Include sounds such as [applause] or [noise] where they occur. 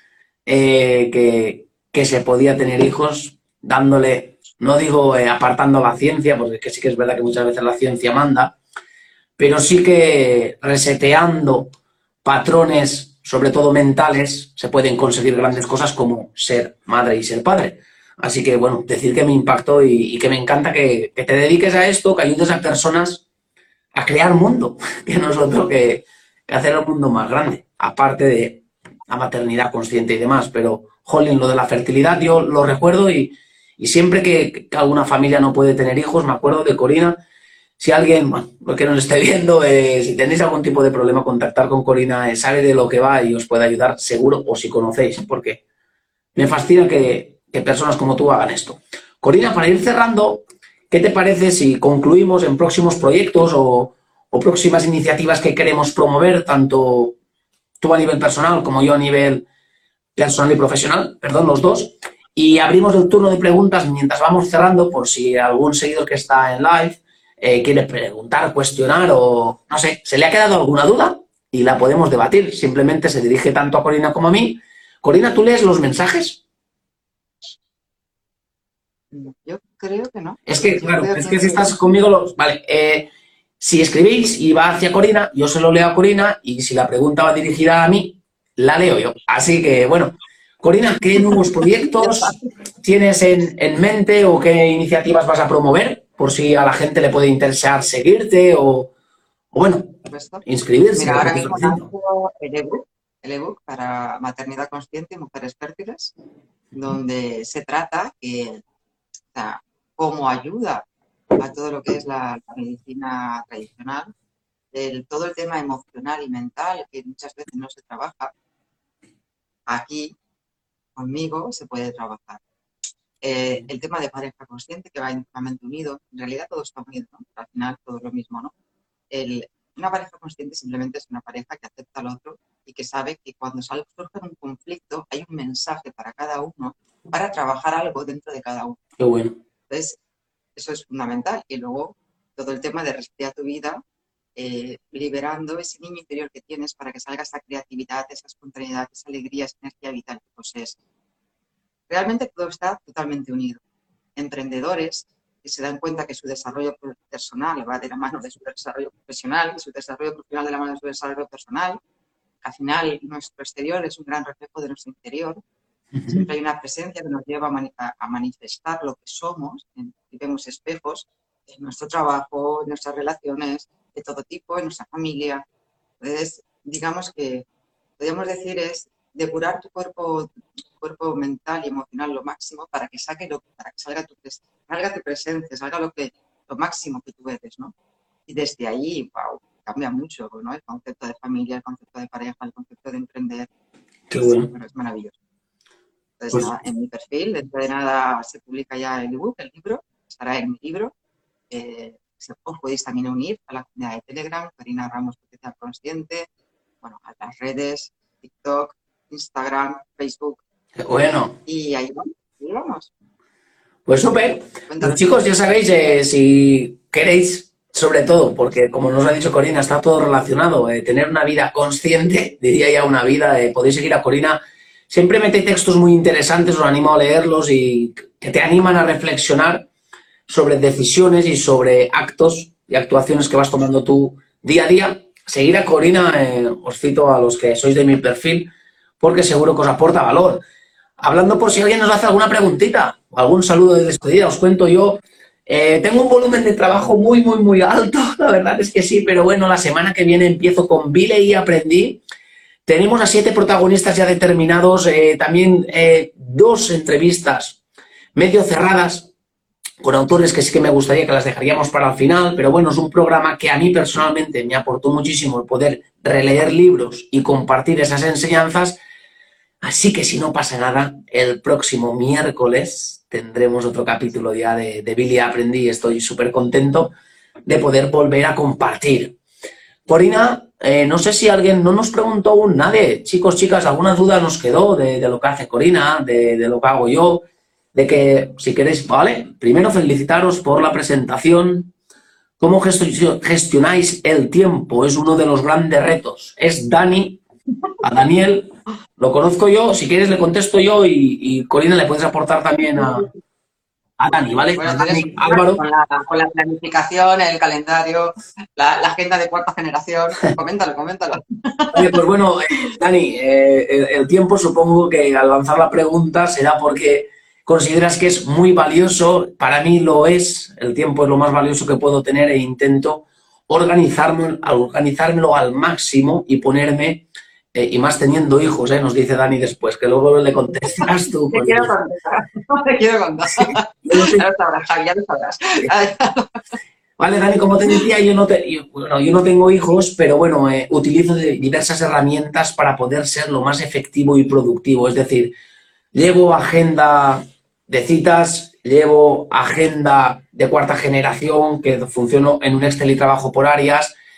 eh, que, se podía tener hijos dándole, no digo eh, apartando la ciencia, porque sí que es verdad que muchas veces la ciencia manda, pero sí que reseteando patrones, sobre todo mentales, se pueden conseguir grandes cosas como ser madre y ser padre. Así que, bueno, decir que me impactó y, que me encanta que, te dediques a esto, que ayudes a personas a crear mundo, [laughs] que no es otro que hacer el mundo más grande, aparte de la maternidad consciente y demás, pero, jolín, lo de la fertilidad yo lo recuerdo y, siempre que, alguna familia no puede tener hijos, me acuerdo de Corina, si alguien, bueno, lo que nos esté viendo, eh, si tenéis algún tipo de problema, contactar con Corina, eh, sabe de lo que va y os puede ayudar seguro, o si conocéis, porque me fascina que, personas como tú hagan esto. Corina, para ir cerrando, ¿qué te parece si concluimos en próximos proyectos o, o próximas iniciativas que queremos promover, tanto tú a nivel personal como yo a nivel personal y profesional, perdón, los dos. Y abrimos el turno de preguntas mientras vamos cerrando por si algún seguidor que está en live eh, quiere preguntar, cuestionar o no sé, se le ha quedado alguna duda y la podemos debatir. Simplemente se dirige tanto a Corina como a mí. Corina, ¿tú lees los mensajes? Yo creo que no. Es que, claro, es que, si estás conmigo, los, vale, eh, si escribís y va hacia Corina, yo se lo leo a Corina y si la pregunta va dirigida a mí, la leo yo. Así que, bueno, Corina, ¿qué nuevos [laughs] proyectos tienes en, mente o qué iniciativas vas a promover? Por si a la gente le puede interesar seguirte o, bueno, inscribirse. Mira, ahora mismo el ebook, el ebook para maternidad consciente y mujeres fértiles. donde se trata que, como ayuda a todo lo que es la, medicina tradicional, el, todo el tema emocional y mental que muchas veces no se trabaja, aquí conmigo se puede trabajar. Eh, el tema de pareja consciente que va íntimamente unido, en realidad todo está unido, ¿no? al final todo es lo mismo, ¿no? El, una pareja consciente simplemente es una pareja que acepta al otro y que sabe que cuando surge un conflicto hay un mensaje para cada uno para trabajar algo dentro de cada uno. Qué bueno. Entonces, eso es fundamental. Y luego todo el tema de respirar tu vida, eh, liberando ese niño interior que tienes para que salga esa creatividad, esa espontaneidad, esa alegría, esa energía vital que posees. Realmente todo está totalmente unido. Emprendedores que se dan cuenta que su desarrollo personal va de la mano de su desarrollo profesional su desarrollo profesional de la mano de su desarrollo personal. Al final, nuestro exterior es un gran reflejo de nuestro interior. Siempre hay una presencia que nos lleva a, manifestar lo que somos, y vemos espejos en nuestro trabajo, en nuestras relaciones de todo tipo, en nuestra familia. Entonces, digamos que podríamos decir es depurar tu cuerpo, cuerpo mental y emocional lo máximo para que saque lo, para que salga tu, salga tu presencia, salga lo que lo máximo que tú eres, ¿no? Y desde ahí, wow, cambia mucho, ¿no? El concepto de familia, el concepto de pareja, el concepto de emprender. Qué bueno. es maravilloso. Entonces, pues nada, en mi perfil, dentro de nada se publica ya el ebook, el libro, estará en mi libro. Eh, os podéis también unir a la comunidad de Telegram, Karina Ramos Potencial Consciente, bueno, a las redes, TikTok, Instagram, Facebook. Bueno. Y ahí vamos. Pues súper. Pues, chicos, ya sabéis, eh, si queréis, sobre todo, porque como nos ha dicho Corina, está todo relacionado, eh, tener una vida consciente, [laughs] diría ya una vida, eh, podéis seguir a Corina. Siempre mete textos muy interesantes, os animo a leerlos y que te animan a reflexionar sobre decisiones y sobre actos y actuaciones que vas tomando tú día a día. Seguir a Corina, os cito a los que sois de mi perfil, porque seguro que os aporta valor. Hablando por si alguien nos hace alguna preguntita algún saludo de despedida, os cuento yo. Eh, tengo un volumen de trabajo muy, muy, muy alto, [laughs] la verdad es que sí, pero bueno, la semana que viene empiezo con Vile y Aprendí. Tenemos a siete protagonistas ya determinados, eh, también eh, dos entrevistas medio cerradas con autores que sí que me gustaría que las dejaríamos para el final, pero bueno, es un programa que a mí personalmente me aportó muchísimo el poder releer libros y compartir esas enseñanzas Así que si no pasa nada, el próximo miércoles tendremos otro capítulo ya de, Billy Aprendí estoy súper contento de poder volver a compartir. Corina, eh, no sé si alguien no nos preguntó aún nadie, chicos, chicas, alguna duda nos quedó de, lo que hace Corina, de, de, lo que hago yo, de que si queréis, vale, primero felicitaros por la presentación. ¿Cómo gestionáis el tiempo? Es uno de los grandes retos. Es Dani, a Daniel, lo conozco yo, si quieres le contesto yo y, Corina le puedes aportar también a, Dani, ¿vale? Álvaro. Con la, planificación, el calendario, la, agenda de cuarta generación. [laughs] Coméntalo, coméntalo. pues bueno, eh, Dani, eh, el, tiempo supongo que al lanzar la pregunta será porque consideras que es muy valioso. Para mí lo es. El tiempo es lo más valioso que puedo tener e intento organizarme, organizármelo al máximo y ponerme eh, y más teniendo hijos, ¿eh? nos dice Dani después, que luego le contestas tú. Te quiero contar, [laughs] te quiero contar. ya lo sabrás, ya lo sabrás. Vale, Dani, como te decía, yo no, bueno, yo no tengo hijos, pero bueno, eh, utilizo diversas herramientas para poder ser lo más efectivo y productivo. Es decir, llevo agenda de citas, llevo agenda de cuarta generación, que funciono en un Excel y trabajo por áreas,